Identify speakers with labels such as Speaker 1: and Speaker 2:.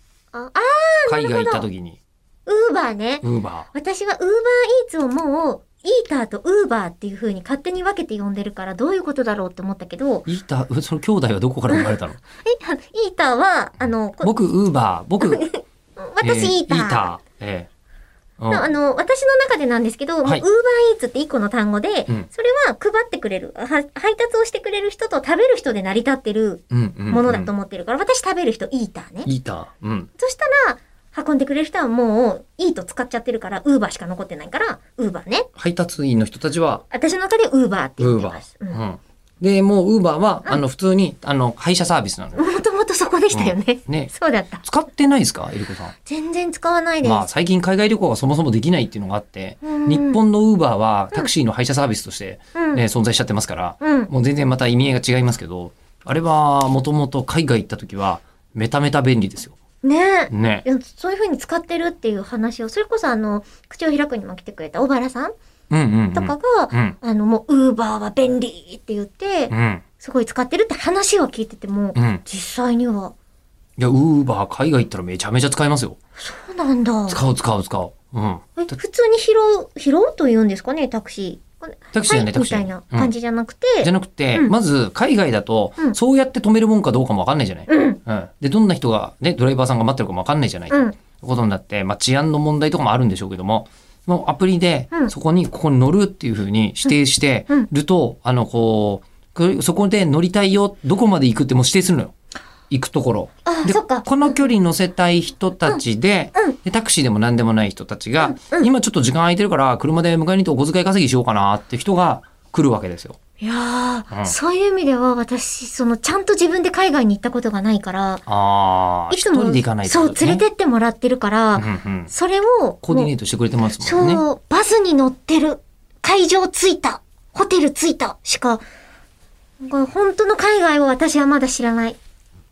Speaker 1: ああ、
Speaker 2: 海外行った時に。
Speaker 1: ウーバーね。
Speaker 2: ウーバ
Speaker 1: 私はウーバーイーツをもう、イーターとウーバーっていう風に勝手に分けて呼んでるからどういうことだろうって思ったけど、
Speaker 2: ー。イーター、 その兄弟はどこから生まれたの
Speaker 1: え、あのイーターは、あの、こ
Speaker 2: 僕、ウーバー。僕、私、
Speaker 1: 私イーター。
Speaker 2: イーター。ええうん
Speaker 1: あの、私の中でなんですけど、もうウーバ
Speaker 2: は
Speaker 1: ー
Speaker 2: い
Speaker 1: イーツって一個の単語で、
Speaker 2: うん
Speaker 1: それは配ってくれる、は配達をしてくれる人と食べる人で成り立ってる
Speaker 2: うんうんうん
Speaker 1: ものだと思ってるから、私食べる人イーターね。
Speaker 2: イーター。うん。
Speaker 1: そしたら、運んでくれる人はもう、イート使っちゃってるから、ウーバーしか残ってないから、ウーバーね。
Speaker 2: 配達員の人たちは、
Speaker 1: 私の中でウーバーって言
Speaker 2: ウ
Speaker 1: っ
Speaker 2: ー
Speaker 1: て
Speaker 2: バ
Speaker 1: ます。う
Speaker 2: ー。
Speaker 1: ん
Speaker 2: うん。で、もうウーバーは、あの、普通に、あの、配車サービスなのよ。
Speaker 1: もともとそこでしたよね。
Speaker 2: うんね
Speaker 1: そうだった。
Speaker 2: 使ってないですかエリコさん。
Speaker 1: 全然使わないです。
Speaker 2: まあ、最近海外旅行がそもそもできないっていうのがあって、
Speaker 1: うん
Speaker 2: 日本のウーバーはタクシーの配車サービスとして、
Speaker 1: うん
Speaker 2: ね存在しちゃってますから、
Speaker 1: うん
Speaker 2: もう全然また意味合いが違いますけど、あれはもともと海外行った時は、めためた便利ですよ。
Speaker 1: ねえ
Speaker 2: ね
Speaker 1: い。やそういうふうに使ってるっていう話を、それこそあの、口を開くにも来てくれた小原さん
Speaker 2: うんうん、うん。
Speaker 1: とかが、
Speaker 2: うん。
Speaker 1: あの、もう、ウーバーは便利って言って
Speaker 2: う、ん。
Speaker 1: すごい使ってるって話を聞いてても、
Speaker 2: うん。
Speaker 1: 実際には、
Speaker 2: いや、ウーバー海外行ったらめちゃめちゃ使いますよ。
Speaker 1: そうなんだ。
Speaker 2: 使う使う使う。うん。
Speaker 1: え普通に拾う、拾うと言うんですかね、タクシー。
Speaker 2: タクシーじゃない
Speaker 1: は
Speaker 2: タクシー
Speaker 1: みたいな感じじゃなくて、
Speaker 2: じゃなくて、
Speaker 1: うん
Speaker 2: まず海外だと、
Speaker 1: うん
Speaker 2: そうやって止めるもんかどうかもわかんないじゃない。
Speaker 1: うん、
Speaker 2: うん。で、どんな人が、ね、ドライバーさんが待ってるかもわかんないじゃない。
Speaker 1: うん、
Speaker 2: ことになって、まあ、治安の問題とかもあるんでしょうけども、もうアプリで
Speaker 1: う、ん
Speaker 2: そこに、ここに乗るっていうふうに指定して
Speaker 1: うん
Speaker 2: ると、あの、こうこれ、そこで乗りたいよ、どこまで行くってもう指定するのよ。行くところ。
Speaker 1: あ、
Speaker 2: で、
Speaker 1: そっか。
Speaker 2: この距離乗せたい人たちで、
Speaker 1: うんうん
Speaker 2: でタクシーでも何でもない人たちが、
Speaker 1: うんうん
Speaker 2: 今ちょっと時間空いてるから、車で迎えに行ってお小遣い稼ぎしようかなって人が来るわけですよ。
Speaker 1: いやー、
Speaker 2: うん
Speaker 1: そういう意味では私、その、ちゃんと自分で海外に行ったことがないから、
Speaker 2: ああ、
Speaker 1: い
Speaker 2: 一
Speaker 1: つも、
Speaker 2: 人で行かないって
Speaker 1: そ
Speaker 2: こ
Speaker 1: う、
Speaker 2: とです
Speaker 1: 連
Speaker 2: ね
Speaker 1: れてってもらってるから、
Speaker 2: うんうん
Speaker 1: それを、
Speaker 2: コーディネ
Speaker 1: も
Speaker 2: ートしてくれてま
Speaker 1: う
Speaker 2: すもんね。
Speaker 1: そう、バスに乗ってる、会場着いた、ホテル着いた、しか、これ本当の海外を私はまだ知らない。